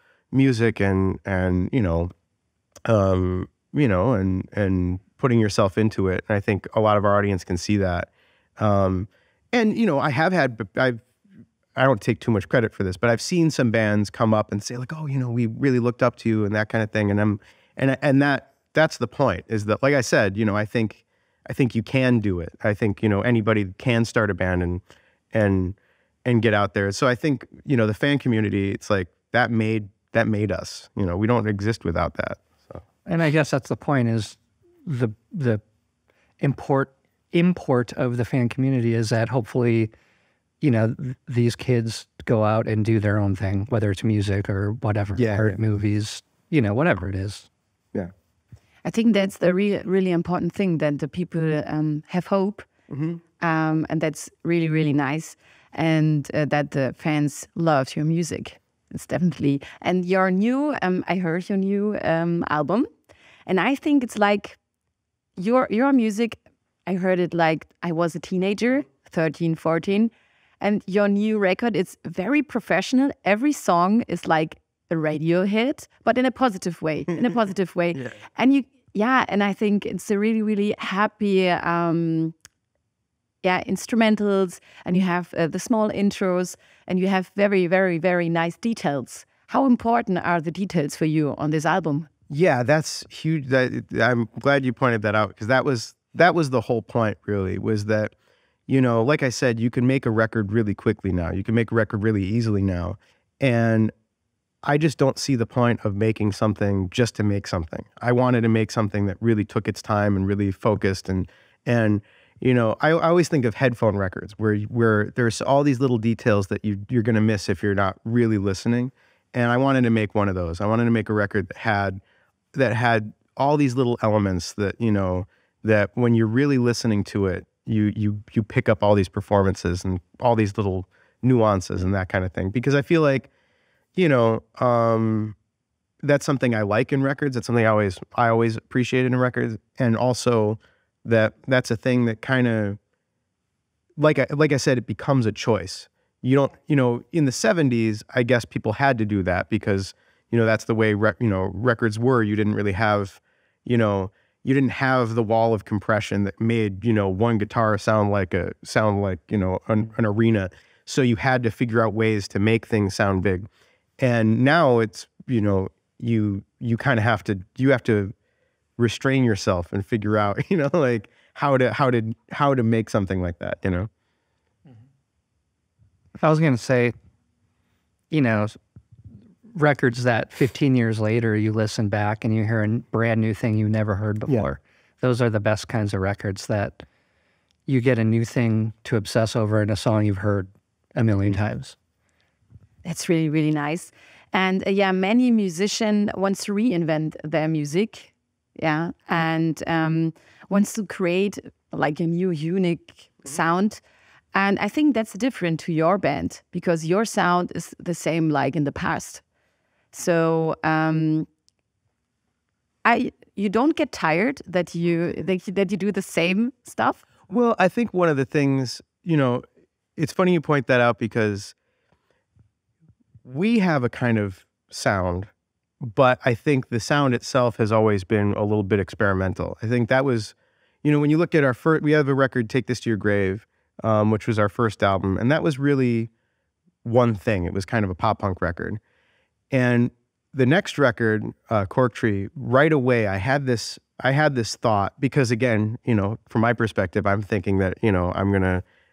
music and and you know um you know and and putting yourself into it. And i think a lot of our audience can see that um and you know i have had i've i don't take too much credit for this but i've seen some bands come up and say like oh you know we really looked up to you and that kind of thing and i'm and and that that's the point is that like i said you know i think i think you can do it. I think you know anybody can start a band and and and get out there. So i think you know the fan community it's like that made that made us you know we don't exist without that so. And I guess that's the point is the the import import of the fan community is that hopefully, you know, th- these kids go out and do their own thing, whether it's music or whatever, Yeah, or yeah. movies, you know, whatever it is. yeah I think that's the re- really important thing that the people um, have hope, um, and that's really really nice, and uh, that the fans love your music. It's definitely and your new. Um, I heard your new um, album, and I think it's like your your music. I heard it like I was a teenager, 13, 14, and your new record is very professional. Every song is like a radio hit, but in a positive way. In a positive way, and you, yeah, and I think it's a really, really happy, um, yeah, instrumentals, and you have uh, the small intros, and you have very, very, very nice details. How important are the details for you on this album? Yeah, that's huge. That I'm glad you pointed that out because that was that was the whole point. Really, was that you know, like I said, you can make a record really quickly now. You can make a record really easily now, and I just don't see the point of making something just to make something. I wanted to make something that really took its time and really focused and and you know, I, I always think of headphone records where where there's all these little details that you you're gonna miss if you're not really listening. And I wanted to make one of those. I wanted to make a record that had that had all these little elements that you know that when you're really listening to it, you you you pick up all these performances and all these little nuances and that kind of thing. Because I feel like, you know, um, that's something I like in records. That's something I always I always appreciated in records, and also that that's a thing that kind of like I, like I said, it becomes a choice. You don't, you know, in the '70s, I guess people had to do that because you know that's the way you know records were. You didn't really have, you know, you didn't have the wall of compression that made you know one guitar sound like a sound like you know an, an arena. So you had to figure out ways to make things sound big. And now it's you know you you kind of have to you have to restrain yourself and figure out you know like how to how to how to make something like that you know mm-hmm. I was going to say, you know, records that 15 years later you listen back and you hear a brand new thing you never heard before. Those are the best kinds of records that you get a new thing to obsess over in a song you've heard a million times. That's really, really nice. And uh, yeah, many musicians wants to reinvent their music. Yeah. And um, wants to create like a new, unique sound. And I think that's different to your band because your sound is the same like in the past. So um, I you don't get tired that you that you, do the same stuff. Well, I think one of the things, you know, it's funny you point that out because we have a kind of sound, but I think the sound itself has always been a little bit experimental. I think that was, you know, when you look at our first, we have a record, Take This to Your Grave, um, which was our first album. And that was really one thing. It was kind of a pop punk record. And the next record, uh, Cork Tree, right away I had this I had this thought because again, you know, from my perspective, I'm thinking that, you know, I'm gonna,